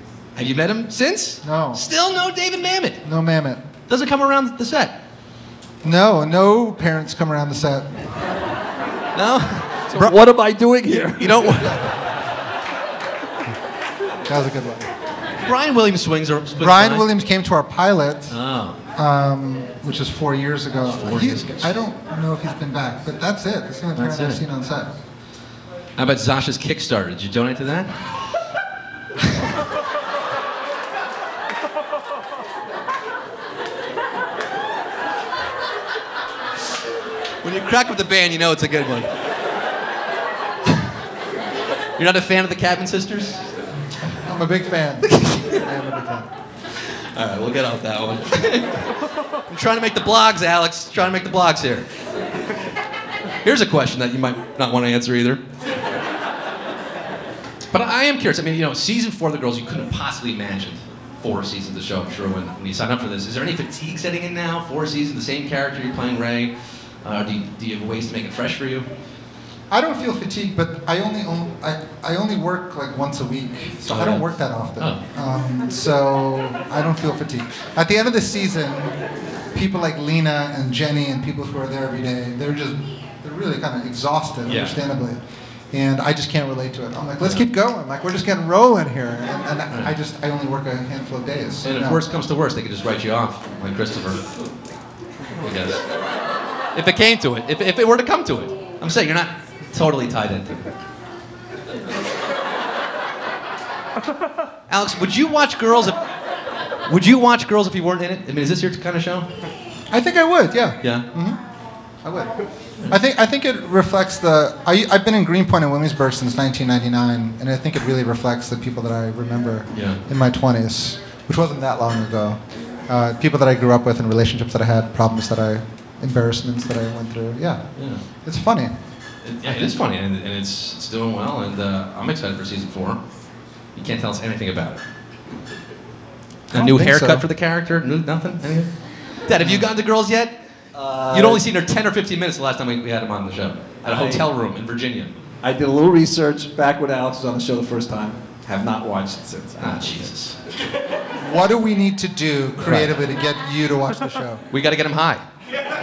Have you met him since? No. Still no David Mamet. No Mamet. Doesn't come around the set. No, no parents come around the set. No. So what am I doing here? You don't. That was a good one. Brian Williams swings. Or, swings Brian by. Williams came to our pilot, Oh. um, which is four years ago. Four years ago. I don't know if he's been back, but that's it. That's the only parent I've seen on set. How about Zosia's Kickstarter? Did you donate to that? when you crack with the band, you know it's a good one. You're not a fan of the Cabin Sisters? I'm a big fan. I am a big fan. All right, we'll get off that one. I'm trying to make the blogs, Alex. Trying to make the blogs here. Here's a question that you might not want to answer either. But I am curious. I mean, you know, season four of The Girls, you couldn't have possibly imagined four seasons of the show, I'm sure, when, when you signed up for this. Is there any fatigue setting in now? Four seasons, the same character, you're playing Ray. Uh, do, you, do you have ways to make it fresh for you? I don't feel fatigued, but I only own, I, I only work like once a week, so Oh, I don't yeah. work that often. Oh. Um, so I don't feel fatigued. At the end of the season, people like Lena and Jenni and people who are there every day, they're just they're really kind of exhausted, Yeah. understandably. And I just can't relate to it. I'm like, let's keep going. Like we're just getting rolling here, and, and I just I only work a handful of days. And if Yeah. worst comes to worst, they could just write you off, like Christopher. I guess. If it came to it, if, if it were to come to it. I'm saying you're not totally tied into it. Alex, would you watch Girls if, would you watch Girls if you weren't in it? I mean, is this your kind of show? I think I would. Yeah. Yeah. Hmm. I would. I think I think it reflects the. I, I've been in Greenpoint and Williamsburg since 1999, and I think it really reflects the people that I remember Yeah. in my 20s, which wasn't that long ago. Uh, people that I grew up with, and relationships that I had, problems that I, embarrassments that I went through. Yeah, Yeah. it's funny. It, yeah, it is funny, and, and it's, it's doing well, and uh, I'm excited for season four. You can't tell us anything about it. A new haircut so. for the character? New, nothing? Anything? Dad, have you gotten to girls yet? Uh, You'd only seen her 10 or 15 minutes the last time we, we had him on the show. At a I- hotel room in Virginia. I did a little research back when Alex was on the show the first time. Have not watched it since. Ah, Jesus. What do we need to do creatively to get you to watch the show? We got to get him high.